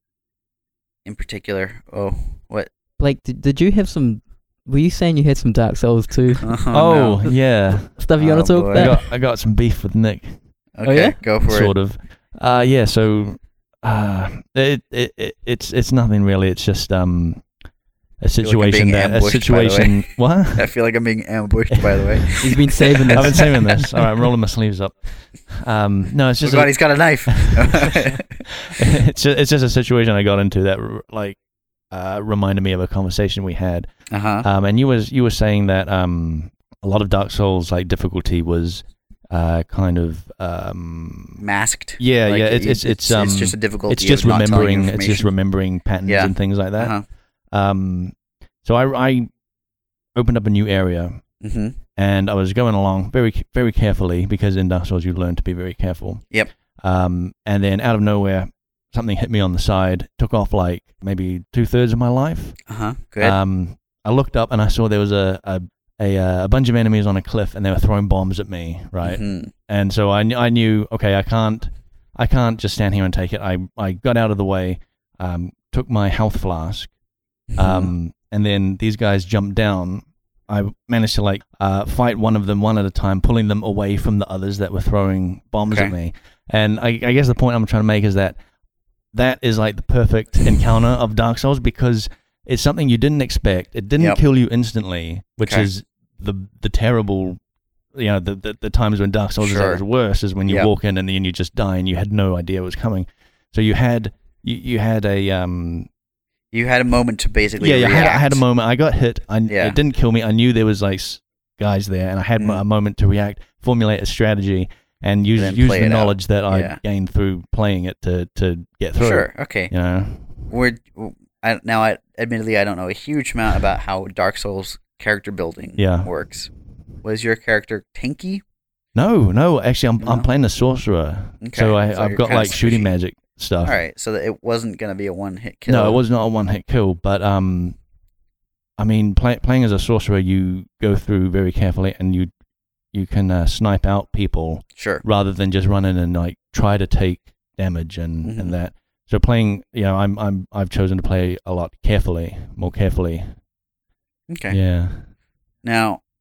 in particular, oh, what? Blake, did, did you have some? Were you saying you had some Dark Souls too Oh, Oh, no. yeah. stuff you want Oh, to talk boy. I about? got I got some beef with Nick, Oh, okay, yeah? go for sort of. Uh, yeah. So, uh, it, it it it's it's nothing really. It's just um a like I'm being situation that a ambushed, by the way. situation. What? it. I feel like I'm being ambushed. By the way, He's been saving I've been this. saving this. All right, I'm rolling my sleeves up. Um, no, it's oh just a- God, he's got a knife. Uh-huh. it's just, it's just a situation I got into that r- like uh, reminded me of a conversation we had. uh huh. Um, and you was you were saying that um, a lot of Dark Souls like difficulty was uh, kind of um, Masked. yeah Like, yeah it- it's it's it's, um, it's just a difficulty. it's just of not telling remembering it's just information. remembering patterns Yeah. and things like that. Uh-huh. Um, so I I opened up a new area Mm-hmm. and I was going along very very carefully because in Dark Souls you learn to be very careful. Yep. Um, and then out of nowhere, something hit me on the side, took off like maybe two thirds of my life. Uh huh. Good. Um, I looked up and I saw there was a a, a uh, a bunch of enemies on a cliff and they were throwing bombs at me, right? Mhm. And so I kn- I knew okay I can't I can't just stand here and take it. I I got out of the way, um, took my health flask, Mm-hmm. um, and then these guys jumped down. I managed to like uh, fight one of them one at a time, pulling them away from the others that were throwing bombs Okay. at me. And I, I guess the point I'm trying to make is that that is like the perfect encounter of Dark Souls because it's something you didn't expect. It didn't Yep. kill you instantly, which Okay. is the the terrible. You know the, the the times when Dark Souls Sure. is at its worst is when you Yep. walk in and then you just die and you had no idea it was coming. So you had you, you had a um you had a moment to basically. yeah, yeah. I had, I had a react. moment. I got hit. I, Yeah. It didn't kill me. I knew there was like s- guys there, and I had m Mm. a a moment to react, formulate a strategy, and use then use play the it out. knowledge that I Yeah. gained through playing it to to get through. Sure. Okay. You know. we're I, now I admittedly I don't know a huge amount about how Dark Souls character building Yeah. works. Was your character Tinky? No, no. Actually, I'm I'm No? playing the sorcerer, Okay, so I so I've you're got kinda like shooting squishy. magic stuff. All right, so that it wasn't gonna be a one hit kill. Oh. No, it was not a one hit kill, but um, I mean, play, playing as a sorcerer, you go through very carefully, and you you can uh, snipe out people Sure. rather than just run in and like try to take damage and, Mhm. and that. So playing, you know, I'm I'm I've chosen to play a lot carefully, more carefully. Okay. Yeah. Now,